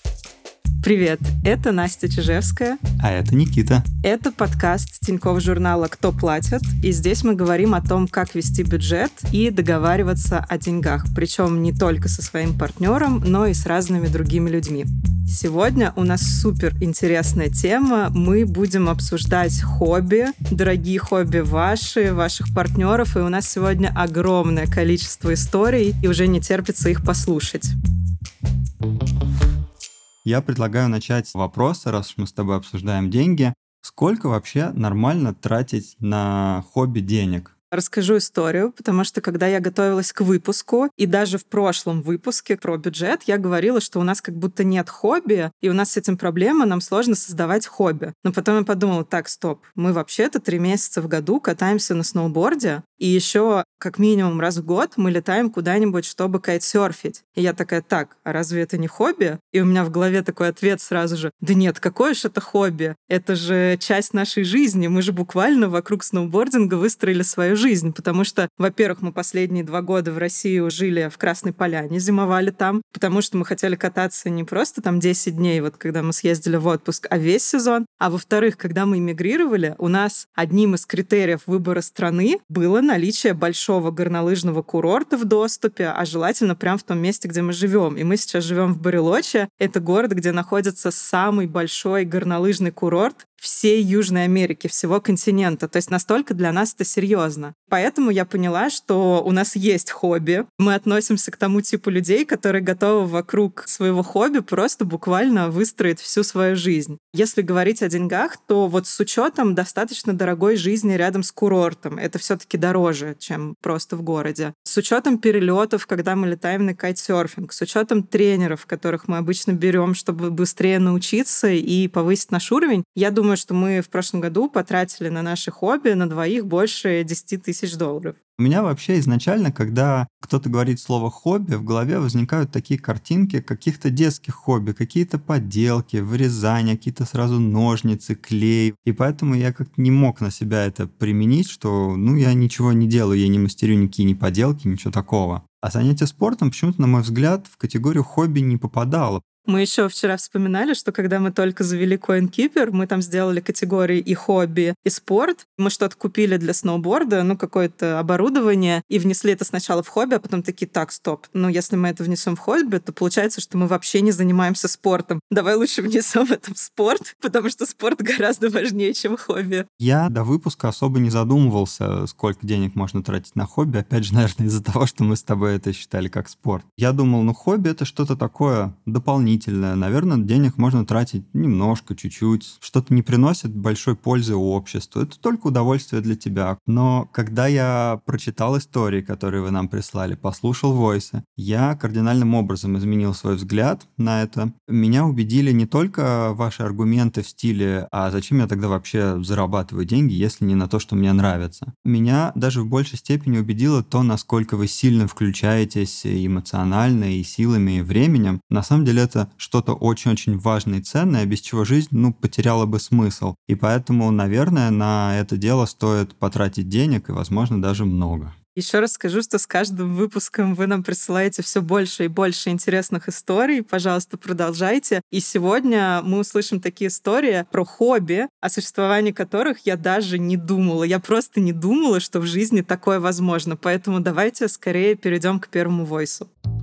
Привет, это Настя Чижевская. А это Никита. Это подкаст Тинькофф журнала «Кто платит?». И здесь мы говорим о том, как вести бюджет и договариваться о деньгах. Причем не только со своим партнером, но и с разными другими людьми. Сегодня у нас супер интересная тема. Мы будем обсуждать хобби, дорогие хобби ваши, ваших партнеров. И у нас сегодня огромное количество историй, и уже не терпится их послушать. Я предлагаю начать с вопроса, раз мы с тобой обсуждаем деньги. Сколько вообще нормально тратить на хобби денег? Расскажу историю, потому что когда я готовилась к выпуску, и даже в прошлом выпуске про бюджет, я говорила, что у нас как будто нет хобби, и у нас с этим проблема, нам сложно создавать хобби. Но потом я подумала, так, стоп, мы вообще-то три месяца в году катаемся на сноуборде, и еще как минимум раз в год мы летаем куда-нибудь, чтобы кайтсерфить. И я такая, так, а разве это не хобби? И у меня в голове такой ответ сразу же, да нет, какое же это хобби? Это же часть нашей жизни, мы же буквально вокруг сноубординга выстроили свою жизнь, потому что, во-первых, мы последние два года в России жили в Красной Поляне, зимовали там, потому что мы хотели кататься не просто там 10 дней, вот когда мы съездили в отпуск, а весь сезон. А во-вторых, когда мы эмигрировали, у нас одним из критериев выбора страны было наличие большого горнолыжного курорта в доступе, а желательно прямо в том месте, где мы живем. И мы сейчас живем в Барелоче. Это город, где находится самый большой горнолыжный курорт всей Южной Америки, всего континента. То есть настолько для нас это серьезно. Поэтому я поняла, что у нас есть хобби. Мы относимся к тому типу людей, которые готовы вокруг своего хобби просто буквально выстроить всю свою жизнь. Если говорить о деньгах, то вот с учетом достаточно дорогой жизни рядом с курортом, это все-таки дороже, чем просто в городе. С учетом перелетов, когда мы летаем на кайтсерфинг, с учетом тренеров, которых мы обычно берем, чтобы быстрее научиться и повысить наш уровень, я думаю, думаю, что мы в прошлом году потратили на наши хобби на двоих больше 10 тысяч долларов. У меня вообще изначально, когда кто-то говорит слово «хобби», в голове возникают такие картинки каких-то детских хобби, какие-то поделки, вырезания, какие-то сразу ножницы, клей. И поэтому я как не мог на себя это применить, что ну я ничего не делаю, я не мастерю никакие ни поделки, ничего такого. А занятие спортом почему-то, на мой взгляд, в категорию хобби не попадало. Мы еще вчера вспоминали, что когда мы только завели CoinKeeper, мы там сделали категории и хобби, и спорт. Мы что-то купили для сноуборда, ну, какое-то оборудование, и внесли это сначала в хобби, а потом такие, так, стоп. Ну, если мы это внесем в хобби, то получается, что мы вообще не занимаемся спортом. Давай лучше внесем это в спорт, потому что спорт гораздо важнее, чем хобби. Я до выпуска особо не задумывался, сколько денег можно тратить на хобби. Опять же, наверное, из-за того, что мы с тобой это считали как спорт. Я думал, ну, хобби — это что-то такое дополнительное дополнительное. Наверное, денег можно тратить немножко, чуть-чуть. Что-то не приносит большой пользы обществу. Это только удовольствие для тебя. Но когда я прочитал истории, которые вы нам прислали, послушал войсы, я кардинальным образом изменил свой взгляд на это. Меня убедили не только ваши аргументы в стиле «а зачем я тогда вообще зарабатываю деньги, если не на то, что мне нравится?». Меня даже в большей степени убедило то, насколько вы сильно включаетесь эмоционально и силами, и временем. На самом деле это что-то очень-очень важное и ценное, без чего жизнь, ну, потеряла бы смысл. И поэтому, наверное, на это дело стоит потратить денег и, возможно, даже много. Еще раз скажу, что с каждым выпуском вы нам присылаете все больше и больше интересных историй. Пожалуйста, продолжайте. И сегодня мы услышим такие истории про хобби, о существовании которых я даже не думала. Я просто не думала, что в жизни такое возможно. Поэтому давайте скорее перейдем к первому войсу.